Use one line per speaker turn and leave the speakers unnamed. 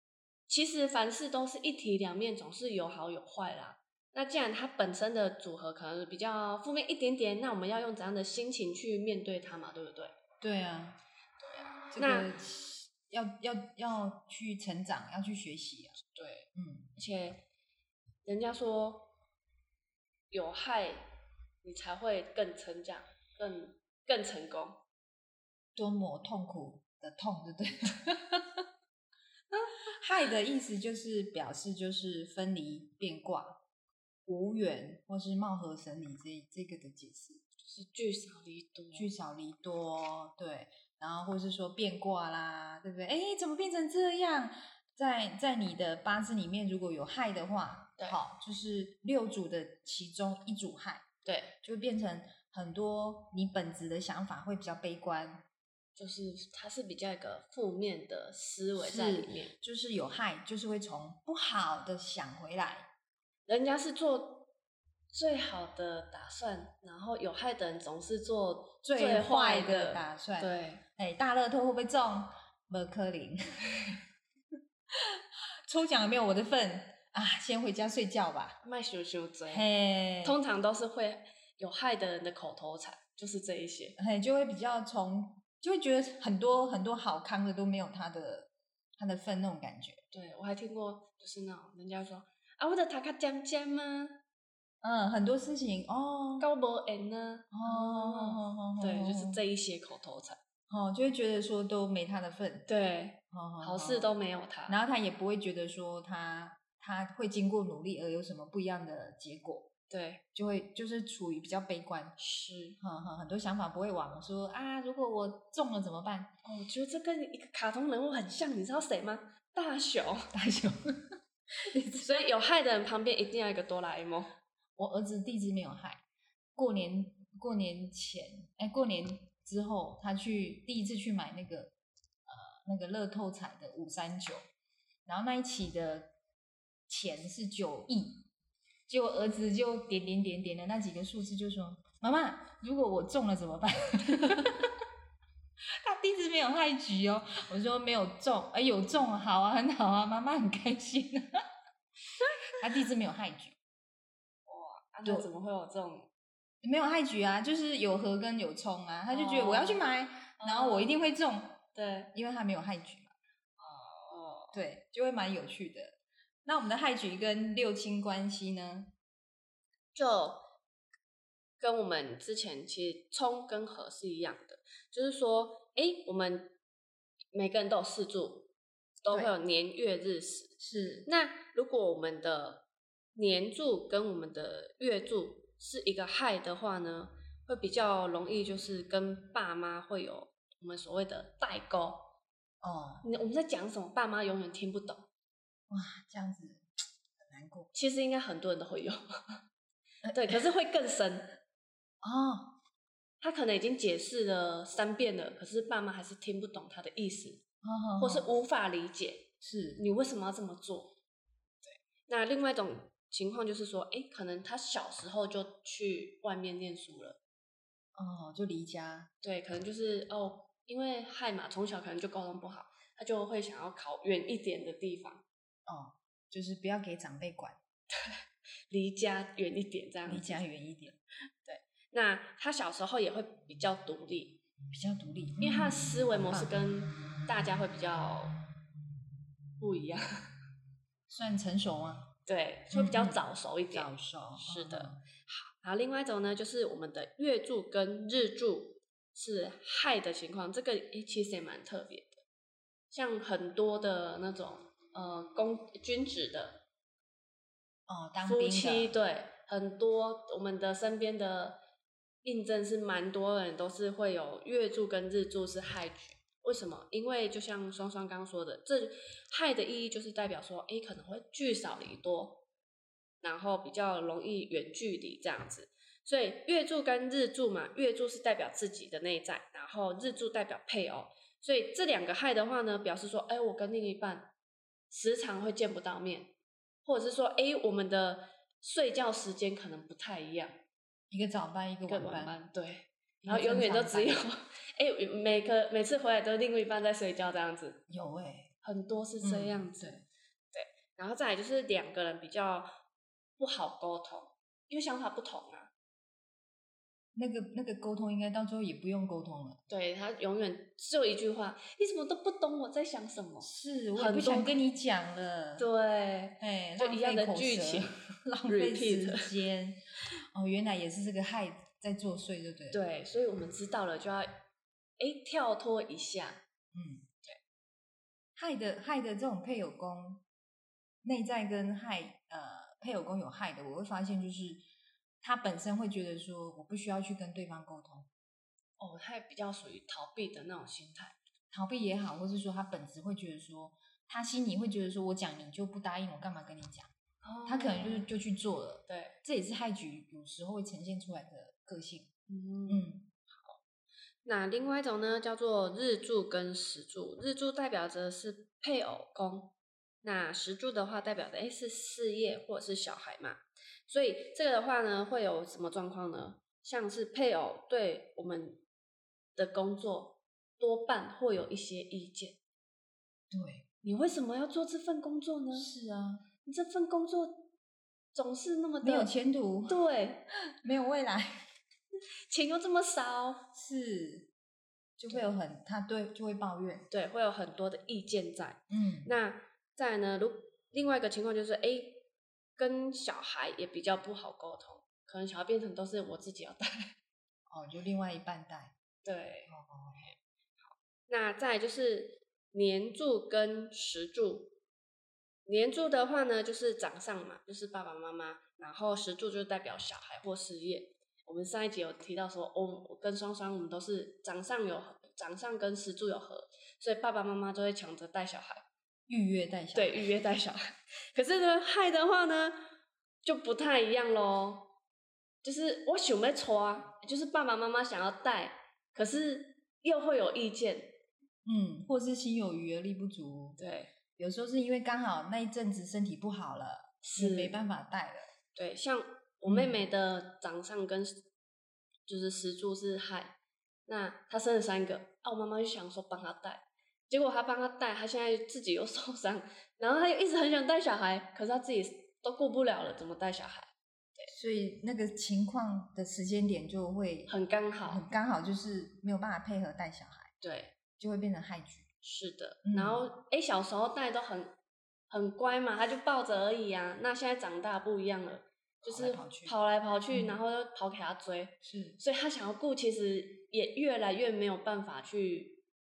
其实凡事都是一体两面，总是有好有坏啦。那既然它本身的组合可能比较负面一点点，那我们要用怎样的心情去面对它嘛？对不对？
对啊，这
那
个要要要去成长，要去学习啊，
对，
嗯，
而且人家说有害，你才会更成长，更更成功。
多么痛苦的痛，对不 对？害的意思就是表示就是分离、变卦、无缘或是貌合神离这这个的解释，
就是聚少离多，
聚少离多，对，然后或是说变卦啦，对不对？哎，怎么变成这样？在在你的八字里面如果有害的话
对，
好，就是六组的其中一组害，
对，
就变成很多你本质的想法会比较悲观，
就是它是比较一个负面的思维在里面。
就是有害，就是会从不好的想回来。
人家是做最好的打算，然后有害的人总是做坏
最坏的打算
对，
哎，大乐透会不会中？没科林，抽奖有没有我的份啊？先回家睡觉吧。
卖羞羞追，
嘿，
通常都是会有害的人的口头禅，就是这一些。
嘿就会比较从，就会觉得很多很多好康的都没有他的他的份那种感觉。
对我还听过，就是那种人家说啊，我的塔卡江江吗？
嗯，很多事情哦
高博恩呢？
哦哦，
对，就是
哦
这一些口头禅。
哦，就会觉得说都没他的份，
对，
哦
好事都没有他。
然后他也不会觉得说他他会经过努力而有什么不一样的结果，
对，
就会就是处于比较悲观，
是。
很很很多想法不会往说啊，如果我中了怎么办？
哦，我觉得这跟一个卡通人物很像，你知道谁吗？大雄。
大雄，
所以有害的人旁边一定要一个哆啦 A 梦。
我儿子第一只没有害，过年过年前，哎，过年之后他去第一次去买那个呃那个乐透彩的五三九，然后那一期的钱是九亿，结果儿子就点点点点的那几个数字就说：“妈妈，如果我中了怎么办？” 他第一次没有害局哦，我说没有中，哎，有中，好啊，很好啊，妈妈很开心啊。 他第一次没有害局，
啊，
对
那怎么会有这种？
没有害局啊，就是有和跟有冲啊，他就觉得我要去买，然后我一定会中，
对，
因为他没有害局嘛，
哦，
对，就会蛮有趣的。那我们的害局跟六亲关系呢？
就跟我们之前其实冲跟和是一样的，就是说，诶，我们每个人都有四柱，都会
对
有年月日时。
是
那如果我们的年柱跟我们的月柱是一个亥的话呢，会比较容易就是跟爸妈会有我们所谓的代沟。
哦，
你我们在讲什么，爸妈永远听不懂。
这样子很难过
其实应该很多人都会有， 对，可是会更深。
哦。
他可能已经解释了三遍了，可是爸妈还是听不懂他的意思，
哦
或是无法理解
是
你为什么要这么做。对，那另外一种情况就是说，诶，可能他小时候就去外面念书了，
哦，就离家
对，可能就是哦，因为亥嘛，从小可能就沟通不好，他就会想要考远一点的地方，
哦，就是不要给长辈管，
离家远一点这样子。
离家远一点，
那他小时候也会比较独立，
比较独立，
因为他的
嗯
思维模式跟大家会比较不一样，
算成熟吗？
对，会比较早熟一点。
早熟
是
嗯
的然后另外一种呢，就是我们的月柱跟日柱是亥的情况，这个诶其实也蛮特别的。像很多的那种呃公军职的
哦，当
夫
兵
妻，
的
对，很多我们的身边的印证是蛮多人都是会有月柱跟日柱是亥局。为什么？因为就像双双刚说的，这亥的意义就是代表说，诶，可能会聚少离多，然后比较容易远距离这样子。所以月柱跟日柱嘛，月柱是代表自己的内在，然后日柱代表配偶。所以这两个亥的话呢，表示说，哎，我跟另一半时常会见不到面，或者是说，哎，我们的睡觉时间可能不太一样，
一个早班，一个
一个
晚
晚
班，
班对，
一个
然后永远
正
都
常
只有
班
哎，每个每次回来都另外一半在睡觉这样子，
有哎、
很多是这
嗯
样子。
对
然后再来就是两个人比较不好沟通，因为想法不同啊，
那个那个沟通应该到最后也不用沟通了。
对他永远只有一句话，你怎么都不懂我在想什么？
是，
我
我
也
也
不
不
想
想
跟
跟
你
你讲了。，
对，
哎，
就
浪
一样
费
的
口
剧
舌
情
浪费
repeat
时间。哦，原来也是这个害在作祟，对不对？，
对，所以我们知道了就要哎跳脱一下，
嗯，害的害的这种配偶宫，内在跟害呃配偶宫有害的，我会发现就是他本身会觉得说我不需要去跟对方沟通，
哦，他比较属于逃避的那种心态，
逃避也好，或是说他本质会觉得说他心里会觉得说我讲你就不答应，我干嘛跟你讲？他可能就是就去做了。
哦对，
这也是害局有时候会呈现出来的个性。
嗯。
嗯，
那另外一种呢，叫做日柱跟时柱，日柱代表着是配偶宫，那时柱的话代表的诶是事业或者是小孩嘛，所以这个的话呢，会有什么状况呢？像是配偶对我们的工作多半会有一些意见，
对，
你为什么要做这份工作呢？
是啊，
你这份工作总是那么的
没有前途，
对，
没有未来，
钱又这么少，
是就会有很他对就会抱怨。
对，会有很多的意见在。
嗯，
那再来呢，如另外一个情况就是，哎、跟小孩也比较不好沟通，可能小孩变成都是我自己要带。
哦，就另外一半带。
对，
哦，
那再来就是年柱跟时柱年柱的话呢，就是掌上嘛，就是爸爸妈妈，然后石柱就代表小孩或事业。我们上一集有提到说，哦，我跟双双我们都是掌上有合掌上跟石柱有合，所以爸爸妈妈都会抢着带小孩，
预约带小孩
对，预约带小孩。可是呢，亥的话呢，就不太一样喽。就是我想要抽啊，就是爸爸妈妈想要带，可是又会有意见。
嗯，或是心有余而力不足，，
对，
有时候是因为刚好那一阵子身体不好了，
是
没办法嗯带了，
对，像我妹妹的掌上跟、就是石柱是亥，那她生了三个，啊，我妈妈就想说帮她带，结果她帮她带，她现在自己又受伤，然后她又一直很想带小孩，可是她自己都顾不了了，怎么带小孩？
所以那个情况的时间点就会
很刚好
很，刚好，就是没有办法配合带小孩，
对，
就会变成害局。
是的。
嗯
然后，哎、小时候带都很很乖嘛，她就抱着而已啊。那现在长大不一样了，就是
跑来跑去
跑来跑去，
嗯
然后又跑给她追，
是，
所以他想要顾，其实也越来越没有办法去